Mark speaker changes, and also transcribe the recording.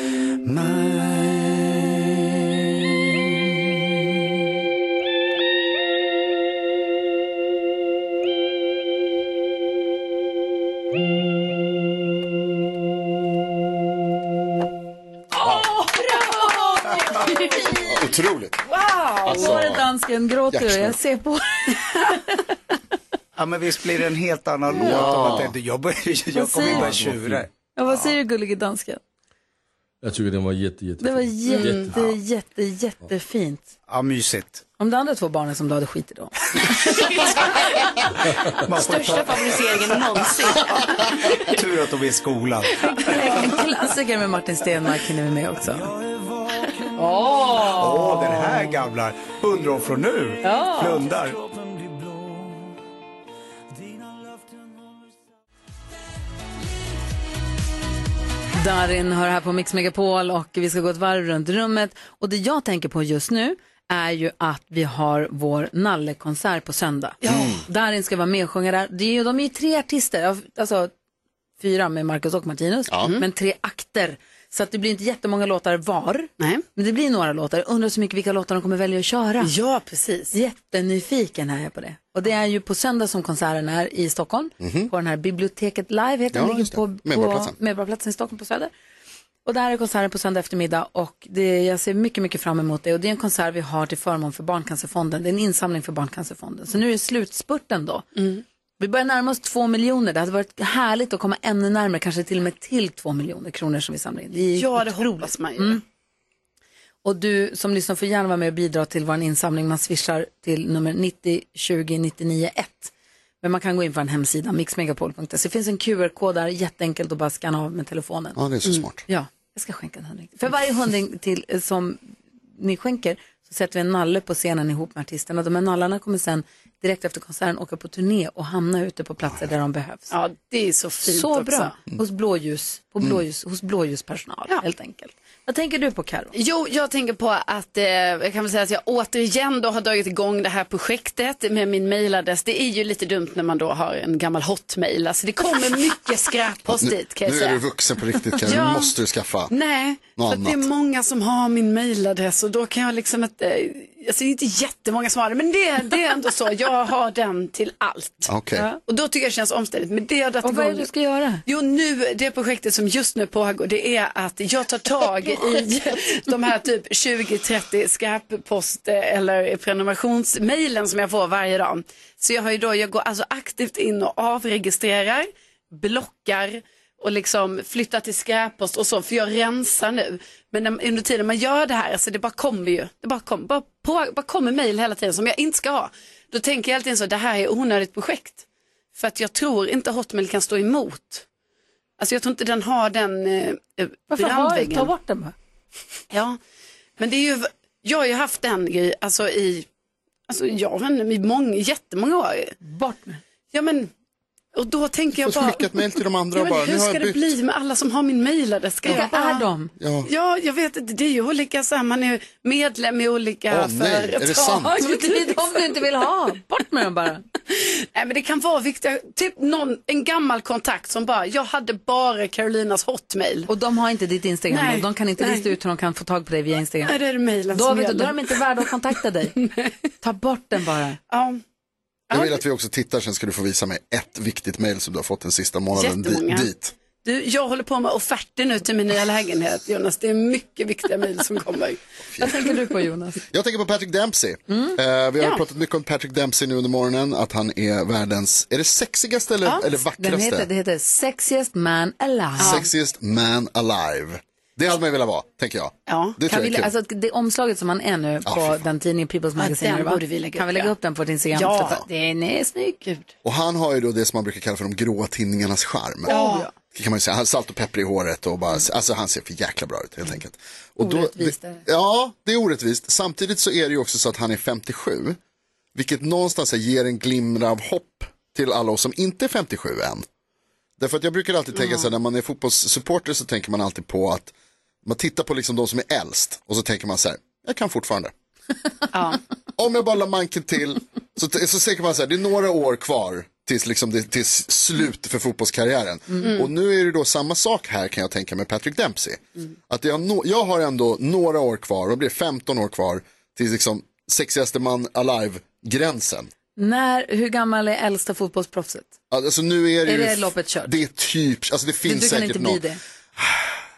Speaker 1: mind.
Speaker 2: Otroligt.
Speaker 3: Wow!
Speaker 2: Alltså,
Speaker 3: Var det dansken gråter du?
Speaker 4: hjärtsmärt.
Speaker 3: Jag ser på
Speaker 4: Ja men visst blir det en helt annan
Speaker 3: Ja.
Speaker 4: låt om man tänkte, jag, börjar, jag kommer ju
Speaker 3: säger
Speaker 4: börja
Speaker 3: du?
Speaker 4: tjura.
Speaker 3: ja, Vad säger du gullige dansken?
Speaker 5: Jag tycker den var jätte, jätte...
Speaker 3: Det var jätte,
Speaker 5: Jättefint.
Speaker 3: jätte, jätte, jättefint.
Speaker 4: Ja mysigt.
Speaker 3: Om de andra två barnen som du hade skit i då.
Speaker 4: Största
Speaker 3: favoriseringen någonsin.
Speaker 4: Tur att de är i skolan.
Speaker 3: En klassiker med Martin Stenmarck hinner vi med också.
Speaker 4: Åh,
Speaker 3: Åh!
Speaker 4: den här gamla. Hundra år från nu.
Speaker 3: Ja.
Speaker 4: Blundar.
Speaker 3: Darin hör här på Mix Megapol och vi ska gå ett varv runt rummet. Och det jag tänker på just nu är ju att vi har vår Nalle-konsert på söndag. Mm. Darin ska vara med och sjunga där. Det är ju, de är ju tre artister, alltså fyra med Marcus och Martinus, men tre akter. Så att det blir inte jättemånga låtar var,
Speaker 6: Nej.
Speaker 3: men det blir några låtar. Jag Undrar så mycket vilka låtar de kommer välja att köra.
Speaker 6: Ja, precis.
Speaker 3: Jättenyfiken är jag på det. Och det är ju på söndag som konserten är i Stockholm, på den här Biblioteket Live heter
Speaker 2: Mhm. Ja,
Speaker 3: den,
Speaker 2: just
Speaker 3: ligger
Speaker 2: det.
Speaker 3: på, på
Speaker 2: Medborgarplatsen.
Speaker 3: Medborgarplatsen i Stockholm på Söder. Och där är konserten på söndag eftermiddag och det, jag ser mycket, mycket fram emot det. Och det är en konsert vi har till förmån för Barncancerfonden. Det är en insamling för Barncancerfonden. Så nu är det slutspurten då.
Speaker 2: Mm.
Speaker 3: Vi börjar närma oss två miljoner. Det hade varit härligt att komma ännu närmare, kanske till och med till två miljoner kronor som vi samlar in. Det är ju
Speaker 6: Ja, det hoppas man ju.
Speaker 3: Mm. och du som lyssnar får gärna vara med och bidra till vår insamling. Man swishar till nummer 90 20 99 1. Men man kan gå in på en hemsida, mixmegapol.se. Det finns en QR-kod där, jätteenkelt att bara skanna av med telefonen.
Speaker 2: Ja, det är så
Speaker 6: Mm.
Speaker 2: smart.
Speaker 3: Ja, jag ska skänka en hundring. För varje hundring till, eh, som ni skänker så sätter vi en nalle på scenen ihop med artisterna. De här nallarna kommer sen direkt efter konserten åka på turné och hamna ute på platser där de behövs.
Speaker 6: Ja, det är så fint
Speaker 3: Så
Speaker 6: också.
Speaker 3: bra. Hos blåljus, på blåljus, hos blåljuspersonal helt enkelt. Vad tänker du på Karo?
Speaker 6: Jo, jag tänker på att eh, jag kan väl säga att jag återigen då har dragit igång det här projektet med min mailadress. Det är ju lite dumt när man då har en gammal hotmail. Alltså det kommer mycket skräppost dit kan jag
Speaker 2: nu är du
Speaker 6: säga.
Speaker 2: vuxen på riktigt, Karin.
Speaker 6: Ja.
Speaker 2: Nu måste du skaffa.
Speaker 6: Nej,
Speaker 2: Något
Speaker 6: för att det är
Speaker 2: annat.
Speaker 6: många som har min mailadress och då kan jag liksom inte, eh, alltså det är inte jättemånga som har den, men det, det är ändå så, jag har den till allt.
Speaker 2: Okej.
Speaker 6: Ja, och då tycker jag det känns omständigt, men det har jag dragit
Speaker 3: Och vad är
Speaker 6: igång.
Speaker 3: det du ska göra?
Speaker 6: Jo, nu, det projektet som just nu pågår, det är att jag tar tag i de här typ 20-30 skräppost eh, eller prenumerationsmailen som jag får varje dag. Så jag har ju då, jag går alltså aktivt in och avregistrerar, blockar och liksom flyttar till skräppost och så, för jag rensar nu. Men när, under tiden man gör det här, alltså det bara kommer ju, det bara kommer, bara, på, bara kommer mail hela tiden som jag inte ska ha. Då tänker jag alltid så, det här är onödigt projekt. För att jag tror inte Hotmail kan stå emot. Alltså jag tror inte den har den eh,
Speaker 3: Varför har, ta bort den bara.
Speaker 6: Ja, men det är ju, jag har ju haft den grej, alltså i, alltså jag vet inte, i många, jättemånga år.
Speaker 3: Bort med
Speaker 6: Ja men, Och då tänker jag
Speaker 2: Får
Speaker 6: bara...
Speaker 2: skicka ett mejl till de andra
Speaker 6: ja,
Speaker 2: och
Speaker 6: men
Speaker 2: bara, nu
Speaker 6: hur
Speaker 2: har jag
Speaker 6: ska det
Speaker 2: bytt.
Speaker 6: bli med alla som har min mejladress? Ska
Speaker 2: Vilka
Speaker 6: jag bara...
Speaker 3: ah.
Speaker 2: är de? Ja.
Speaker 6: Ja. jag vet inte. Det är ju olika, så här, man är ju medlem i olika
Speaker 2: Åh, nej. Är
Speaker 6: företag.
Speaker 2: det sant?
Speaker 3: Så det är
Speaker 6: liksom-
Speaker 3: de du inte vill ha. Bort med dem bara.
Speaker 6: Nej, men det kan vara viktiga, typ någon, en gammal kontakt som bara, jag hade bara Carolinas hotmail.
Speaker 3: Och de har inte ditt Instagram,
Speaker 6: Nej,
Speaker 3: de kan inte
Speaker 6: nej.
Speaker 3: lista ut hur de kan få tag på dig via Instagram.
Speaker 6: Nej, det är det mejlen
Speaker 3: då,
Speaker 6: som
Speaker 3: vet du, då
Speaker 6: gäller.
Speaker 3: är de inte värda att kontakta dig. Ta bort den bara.
Speaker 6: Ja.
Speaker 2: Jag vill att vi också tittar, sen ska du få visa mig ett viktigt mejl som du har fått den sista månaden di-
Speaker 6: Jättemånga.
Speaker 2: dit.
Speaker 6: Du, jag håller på med offerter nu till min nya lägenhet, Jonas. Det är mycket viktiga mejl som kommer.
Speaker 3: Vad tänker du på, Jonas?
Speaker 2: Jag tänker på Patrick Dempsey. Eh, vi har
Speaker 6: Mm. Ja.
Speaker 2: pratat mycket om Patrick Dempsey nu under morgonen, att han är världens, är det sexigaste eller, eller
Speaker 3: Den
Speaker 2: vackraste?
Speaker 3: heter, det heter Sexiest Man Alive.
Speaker 2: Sexiest man alive. Det hade man ju velat vara, tänker jag.
Speaker 3: Ja,
Speaker 2: det
Speaker 3: kan
Speaker 2: tror
Speaker 3: vi,
Speaker 2: jag är kul.
Speaker 3: alltså, det omslaget som han är nu
Speaker 2: Ja, fy
Speaker 3: på den tidningen People's Magazine.
Speaker 6: den
Speaker 3: va?
Speaker 6: borde vi lägga
Speaker 3: kan
Speaker 6: upp,
Speaker 3: vi lägga
Speaker 6: ja.
Speaker 3: upp den på din Instagram?
Speaker 6: Ja.
Speaker 3: Så- Den är snygg.
Speaker 2: Och han har ju då det som man brukar kalla för de gråa tinningarnas charm.
Speaker 3: Ja.
Speaker 2: Det Kan man ju säga. Han har salt och peppar i håret och bara, alltså han ser för jäkla bra ut helt enkelt. Och då,
Speaker 3: Orättvist är
Speaker 2: det, Ja, det är orättvist. Samtidigt så är det ju också så att han är 57, vilket någonstans här ger en glimra av hopp till alla oss som inte är 57 än. Därför att jag brukar alltid tänka så här, när man är fotbollssupporter så tänker man alltid på att man tittar på liksom de som är äldst och så tänker man så här, jag kan fortfarande. Om jag bara la manken till så, så tänker man så här, det är några år kvar tills, liksom det, tills slut för fotbollskarriären.
Speaker 7: Mm.
Speaker 2: Och nu är det då samma sak här kan jag tänka med Patrick Dempsey. Att jag, nå- jag har ändå några år kvar, och blir 15 år kvar, till liksom sexigaste man alive-gränsen.
Speaker 3: När, hur gammal är äldsta fotbollsproffset?
Speaker 2: Alltså nu är det,
Speaker 3: Är
Speaker 2: ju-
Speaker 3: det loppet kört?
Speaker 2: Det är typ, alltså det
Speaker 3: Du,
Speaker 2: finns
Speaker 3: du kan
Speaker 2: säkert
Speaker 3: inte bli
Speaker 2: någon.
Speaker 3: det.